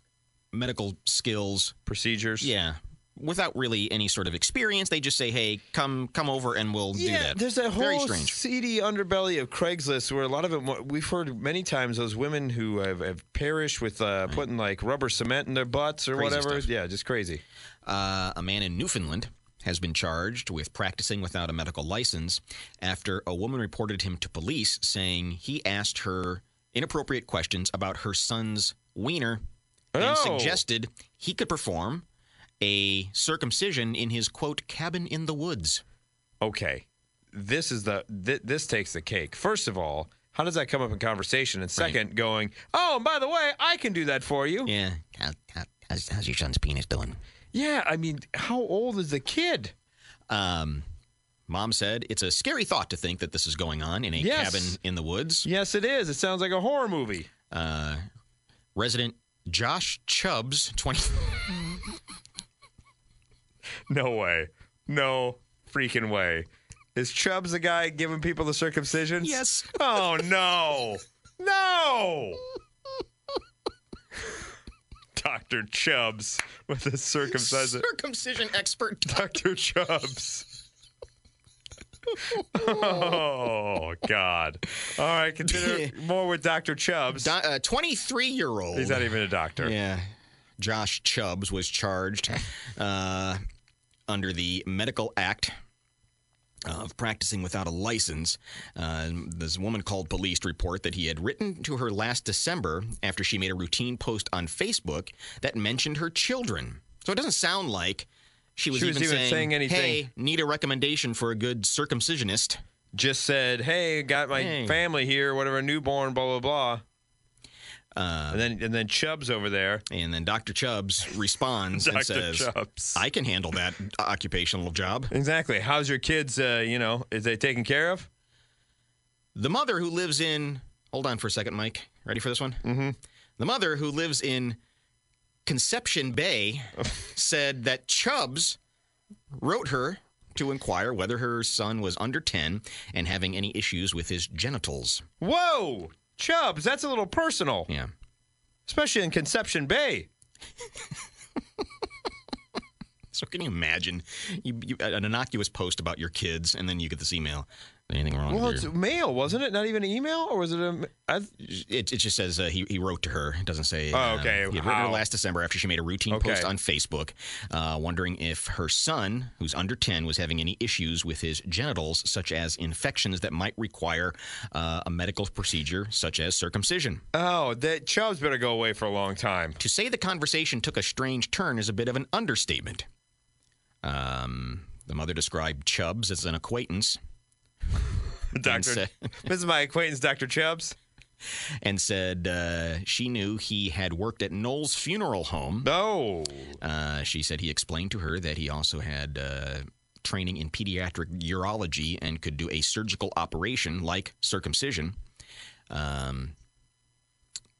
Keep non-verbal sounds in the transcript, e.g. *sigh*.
medical skills. Procedures. Yeah, without really any sort of experience, they just say, "Hey, come, come over, and we'll do Yeah, that." there's a Very whole strange. seedy underbelly of Craigslist where a lot of it. We've heard many times those women who have, have perished with uh, putting like rubber cement in their butts or Crazy whatever. stuff. Yeah, just crazy. Uh, a man in Newfoundland has been charged with practicing without a medical license after a woman reported him to police saying he asked her inappropriate questions about her son's wiener and Oh. suggested he could perform a circumcision in his quote cabin in the woods. Okay. This is the th- this takes the cake. First of all, how does that come up in conversation? And second, going, oh, and by the way, I can do that for you. Yeah. how's, how's your son's penis doing? Yeah, I mean, how old is the kid? Um, mom said it's a scary thought to think that this is going on in a Yes. cabin in the woods. Yes, it is. It sounds like a horror movie. Uh, resident Josh Chubbs, twenty. No way. No freaking way. Is Chubbs the guy giving people the circumcisions? Yes. Oh no. *laughs* No. Dr. Chubbs with a circumcised circumcision expert. Dr. Chubbs. oh God. All right, consider more with Dr. Chubbs. uh, 23 year old. He's not even a doctor. Yeah. Josh Chubbs was charged uh, under the Medical Act of practicing without a license. Uh, this woman called police to report that he had written to her last December after she made a routine post on Facebook that mentioned her children. So it doesn't sound like she was, She was even saying anything. Hey, need a recommendation for a good circumcisionist. Just said, "Hey, got my Hey. family here, whatever, newborn, blah blah blah." and then and then Chubbs over there, and then Dr. Chubbs responds and Dr. says, Chubbs. "I can handle that occupational job." Exactly. How's your kids? Uh, you know, is they taken care of? The mother who lives in hold on for a second, Mike. Ready for this one? Mm-hmm. The mother who lives in *laughs* Conception Bay said that Chubbs wrote her to inquire whether her son was under 10 and having any issues with his genitals. Whoa, Chubbs, that's a little personal. Yeah. Especially in Conception Bay. So can you imagine you, you, an innocuous post about your kids and then you get this email? Anything wrong Well, with it's your- mail, wasn't it? Not even an email, or was it a? I, It, it just says uh, he, he wrote to her. It doesn't say. Oh, um, okay. he had written her How? last December after she made a routine Okay. post on Facebook, uh, wondering if her son, who's under 10, was having any issues with his genitals, such as infections that might require uh, a medical procedure, such as circumcision. Oh, that Chubbs better go away for a long *laughs* time. To say the conversation took a strange turn is a bit of an understatement. Um, the mother described Chubbs as an acquaintance. Doctor, this is my acquaintance, Doctor Chubbs. *laughs* and said uh, she knew he had worked at Noel's funeral home. No. Uh, she said he explained to her that he also had uh, training in pediatric urology and could do a surgical operation like circumcision. Um,